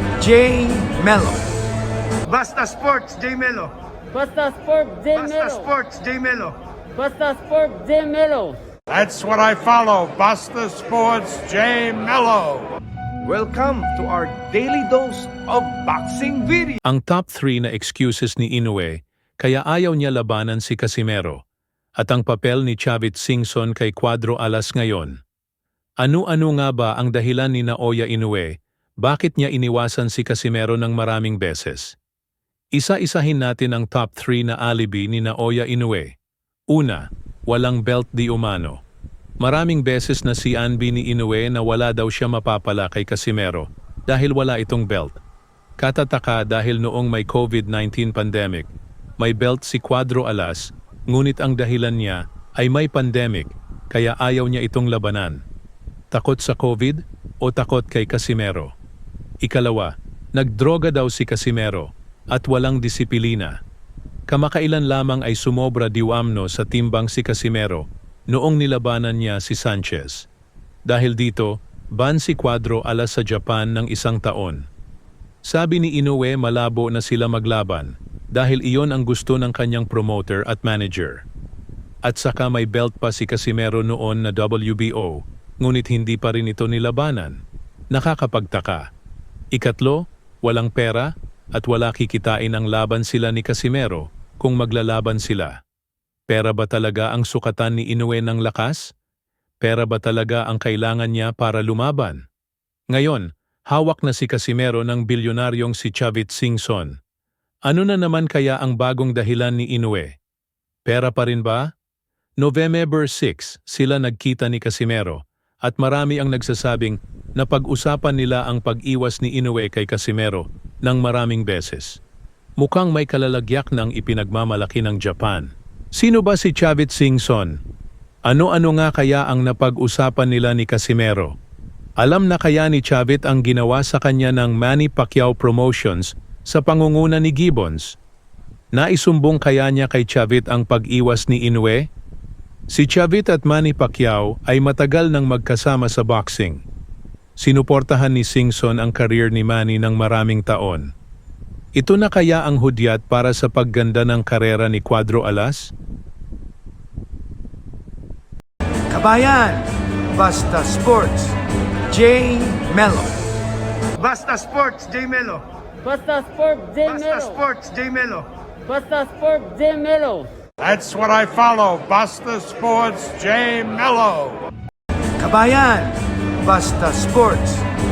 J. Mello. Basta Sports, J. Mello. Basta Sport J Basta Melo. Sports, J. Mello. Basta Sport J Melo. That's what I follow. Buster Sports J Mello. Welcome to our daily dose of boxing video. Ang top 3 na excuses ni Inoue kaya ayaw niya labanan si Casimero at ang papel ni Chavit Singson kay Cuadro Alas ngayon. Ano-ano nga ba ang dahilan ni Naoya Inoue bakit niya iniwasan si Casimero ng maraming beses? Isa-isahin natin ang top 3 na alibi ni Naoya Inoue. Una, walang belt di umano. Maraming beses na si Anbi ni Inoue na wala daw siya mapapala kay Casimero dahil wala itong belt. Katataka dahil noong may COVID-19 pandemic, may belt si Cuadro Alas, ngunit ang dahilan niya ay may pandemic, kaya ayaw niya itong labanan. Takot sa COVID o takot kay Casimero? Ikalawa, nagdroga daw si Casimero at walang disiplina. Kamakailan lamang ay sumobra diwamno sa timbang si Casimero noong nilabanan niya si Sanchez. Dahil dito, ban si Cuadro alas sa Japan ng isang taon. Sabi ni Inoue malabo na sila maglaban dahil iyon ang gusto ng kanyang promoter at manager. At saka may belt pa si Casimero noon na WBO, ngunit hindi pa rin ito nilabanan. Nakakapagtaka. Ikatlo, walang pera at wala kikitain ang laban sila ni Casimero kung maglalaban sila. Pera ba talaga ang sukatan ni Inoue ng lakas? Pera ba talaga ang kailangan niya para lumaban? Ngayon, hawak na si Casimero ng bilyonaryong si Chavit Singson. Ano na naman kaya ang bagong dahilan ni Inoue? Pera pa rin ba? November 6, sila nagkita ni Casimero at marami ang nagsasabing na pag-usapan nila ang pag-iwas ni Inoue kay Casimero ng maraming beses. Mukhang may kalalagyak ng ipinagmamalaki ng Japan. Sino ba si Chavit Singson? Ano-ano nga kaya ang napag-usapan nila ni Casimero? Alam na kaya ni Chavit ang ginawa sa kanya ng Manny Pacquiao Promotions sa pangunguna ni Gibbons? Naisumbong kaya niya kay Chavit ang pag-iwas ni Inoue? Si Chavit at Manny Pacquiao ay matagal nang magkasama sa boxing. Sinuportahan ni Singson ang career ni Manny ng maraming taon. Ito na kaya ang hudyat para sa pagganda ng karera ni Cuadro Alas? Kabayan, Basta Sports, J. Mello. Basta Sports, J. Mello. Basta Sport J Basta Melo. Sports, J. Mello. Basta Sport J Melo. That's what I follow. Buster Sports Jay Mello. Kabayan, Basta Sports,